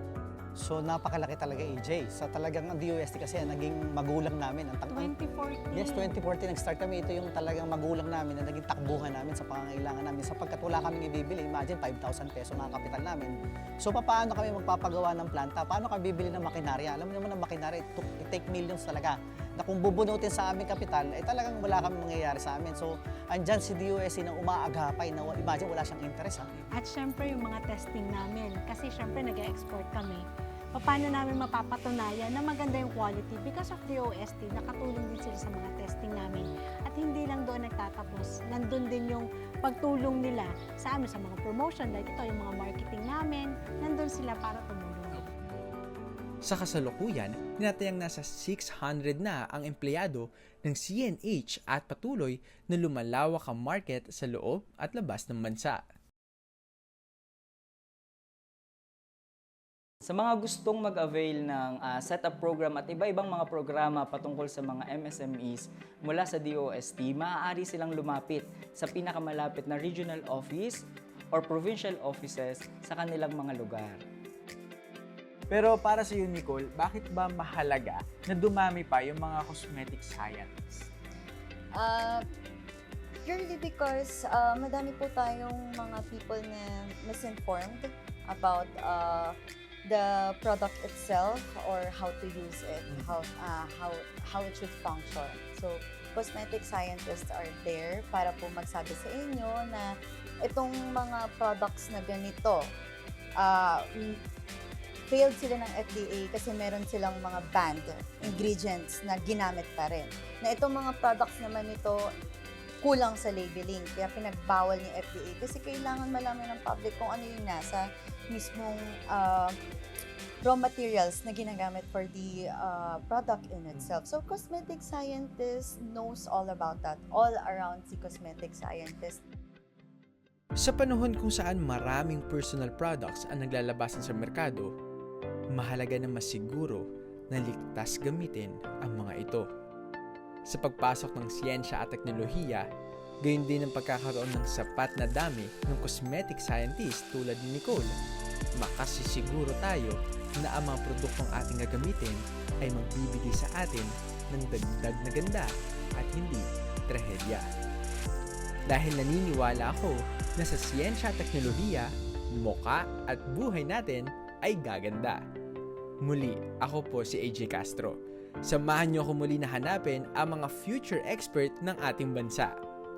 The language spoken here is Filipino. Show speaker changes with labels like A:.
A: So napakalaki talaga AJ. Sa talagang ang DOST kasi naging magulang namin. Ang, tang-
B: 2014.
A: Yes, 2014 nag-start kami. Ito yung talagang magulang namin na naging takbuhan namin sa pangangailangan namin. Sapagkat wala kaming ibibili, imagine 5,000 peso na kapital namin. So paano kami magpapagawa ng planta? Paano kami bibili ng makinarya? Alam mo naman ang makinarya, it, took- it take millions talaga. Na kung bubunutin sa aming kapital, ay talagang wala kami mangyayari sa amin. So andyan si DOST na umaagapay na imagine wala siyang interest. Ha?
B: At syempre yung mga testing namin. Kasi syempre nag-export kami. Paano namin mapapatunayan na maganda yung quality because of the OST, nakatulong din sila sa mga testing namin. At hindi lang doon nagtatapos, nandun din yung pagtulong nila sa amin sa mga promotion, like ito, yung mga marketing namin, nandun sila para tumulong.
C: Sa kasalukuyan, tinatayang nasa 600 na ang empleyado ng CNH at patuloy na lumalawak ang market sa loob at labas ng bansa.
D: Sa mga gustong mag-avail ng ah, setup program at iba-ibang mga programa patungkol sa mga MSMEs mula sa DOST, maaari silang lumapit sa pinakamalapit na regional office or provincial offices sa kanilang mga lugar.
E: Pero para sa iyo, Nicole, bakit ba mahalaga na dumami pa yung mga cosmetic scientists?
F: Uh, purely because uh, madami po tayong mga people na misinformed about uh, the product itself or how to use it, how uh, how how it should function. So, cosmetic scientists are there para po magsabi sa inyo na itong mga products na ganito, uh, failed sila ng FDA kasi meron silang mga banned ingredients na ginamit pa rin. Na itong mga products naman ito, kulang sa labeling. Kaya pinagbawal ni FDA kasi kailangan malaman ng public kung ano yung nasa mismong uh, raw materials na ginagamit for the uh, product in itself. So, cosmetic scientist knows all about that. All around si cosmetic scientist.
C: Sa panahon kung saan maraming personal products ang naglalabasan sa merkado, mahalaga na masiguro na ligtas gamitin ang mga ito. Sa pagpasok ng siyensya at teknolohiya, gayon din ang pagkakaroon ng sapat na dami ng cosmetic scientist tulad ni Nicole, makasisiguro tayo na ang mga produktong ating gagamitin ay magbibigay sa atin ng dagdag na ganda at hindi trahedya. Dahil naniniwala ako na sa siyensya at teknolohiya, moka at buhay natin ay gaganda. Muli, ako po si AJ Castro. Samahan niyo ako muli na hanapin ang mga future expert ng ating bansa.